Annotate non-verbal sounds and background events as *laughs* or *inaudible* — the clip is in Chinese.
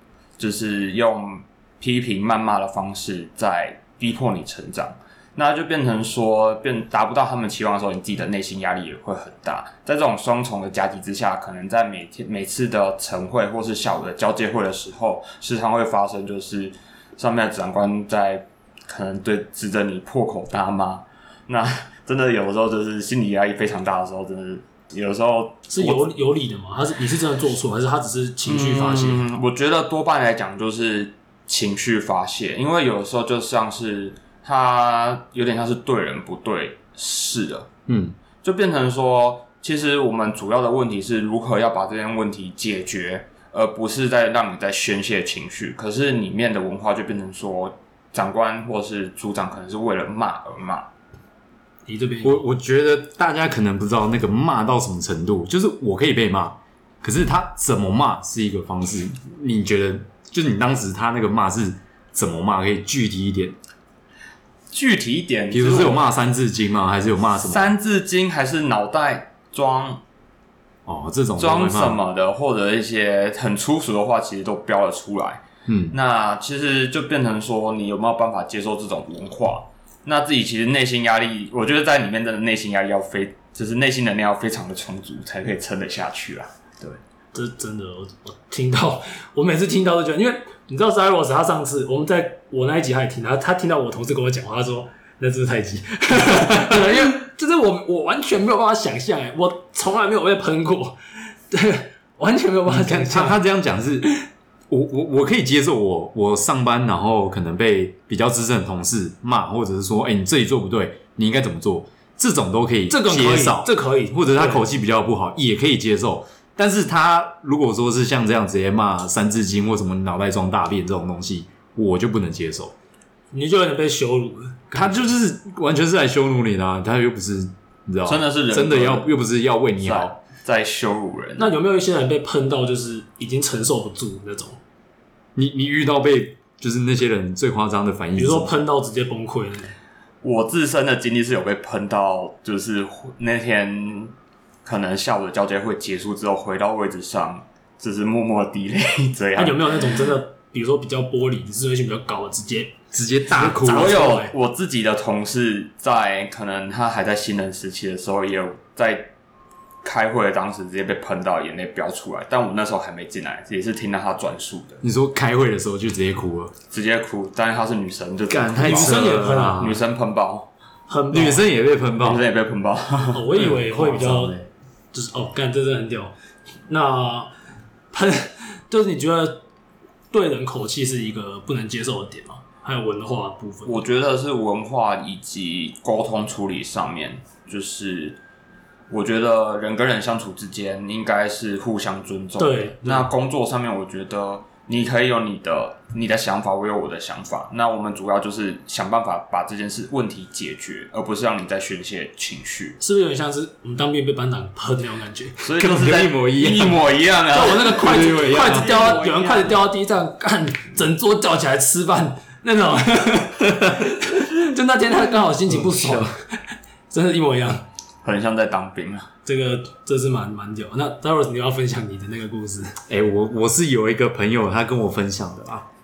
就是用批评谩骂的方式在逼迫你成长。那就变成说，变达不到他们期望的时候，你自己的内心压力也会很大。在这种双重的夹击之下，可能在每天每次的晨会或是下午的交接会的时候，时常会发生就是上面的长官在可能对指着你破口大骂。那真的有的时候就是心理压力非常大的时候，真的是有的时候是有有理的吗？他是你是真的做错，还是他只是情绪发泄？嗯我觉得多半来讲就是情绪发泄，因为有的时候就像是他有点像是对人不对事了，嗯，就变成说，其实我们主要的问题是如何要把这件问题解决，而不是在让你在宣泄情绪。可是里面的文化就变成说，长官或是组长可能是为了骂而骂，你这边我我觉得大家可能不知道那个骂到什么程度，就是我可以被骂，可是他怎么骂是一个方式。你觉得，就是你当时他那个骂是怎么骂？可以具体一点，具体一点，比如说是有骂《三字经》吗？还是有骂什么？三字经还是脑袋装哦，这种装都会什骂？么的，或者一些很粗俗的话，其实都标了出来。嗯，那其实就变成说，你有没有办法接受这种文化？那自己其实内心压力，我觉得在里面真的内心压力要非，就是内心能量要非常的充足，才可以撑得下去啊。这真的，我我听到，我每次听到都觉得，因为你知道 Zeros 他上次我们在我那一集他也听，他他听到我同事跟我讲话，他说那真是太 *laughs* 极， *laughs* 对啊因为就是我我完全没有办法想象，哎，我从来没有被喷过，对，完全没有办法想他象，他这样讲是，我我我可以接受我我上班然后可能被比较资深的同事骂，或者是说，哎、你这里做不对，你应该怎么做，这种都可以这个可接以受，，这可以，或者他对口气比较不好也可以接受。但是他如果说是像这样直接骂《三字经》或什么“脑袋装大便”这种东西，我就不能接受。你就有点被羞辱了，他就是完全是来羞辱你的、啊，他又不是你知道，真的是人真的格啊要又不是要为你在好。在羞辱人，那有没有一些人被喷到就是已经承受不住那种，你你遇到被就是那些人最夸张的反应比是如什么，说喷到直接崩溃那种？我自身的经历是有被喷到，就是那天可能下午的交接会结束之后，回到位置上，就是默默地滴 *laughs* 泪这那样有。没有那种真的，比如说比较玻璃，自尊心比较高的，直接直接大哭，砸我出有来我自己的同事在可能他还在新人时期的时候，也有在开会的当时直接被喷到眼泪飙出来，但我那时候还没进来，也是听到他转述的，你说开会的时候就直接哭了，直直接哭。但是她是女生，就干太女扯生也喷了啊啦，女生喷爆，很女生也被喷女爆生，也被喷爆。哦，我以为会比夸较张欸就是哦，干这真的很屌。那喷就是你觉得对人口气是一个不能接受的点吗？还有文化的部分，我觉得是文化以及沟通处理上面，就是我觉得人跟人相处之间应该是互相尊重的。对对那工作上面，我觉得你可以有你的你的想法，我有我的想法。那我们主要就是想办法把这件事问题解决，而不是让你在宣泄情绪。是不是有点像是我们当兵被班长喷那种感觉？所以就是根在本一模一样一模一样啊！那我那个筷子 *laughs* 对对对筷子掉到，一模一有样人筷子掉到地上， *laughs* 干整桌叫起来吃饭那种。 *laughs* 就那天他刚好心情不嗯爽，啊真的，一模一样。很像在当兵啊。这个这是蛮蛮屌。那待会儿你要分享你的那个故事，哎、我我是有一个朋友，他跟我分享的啊，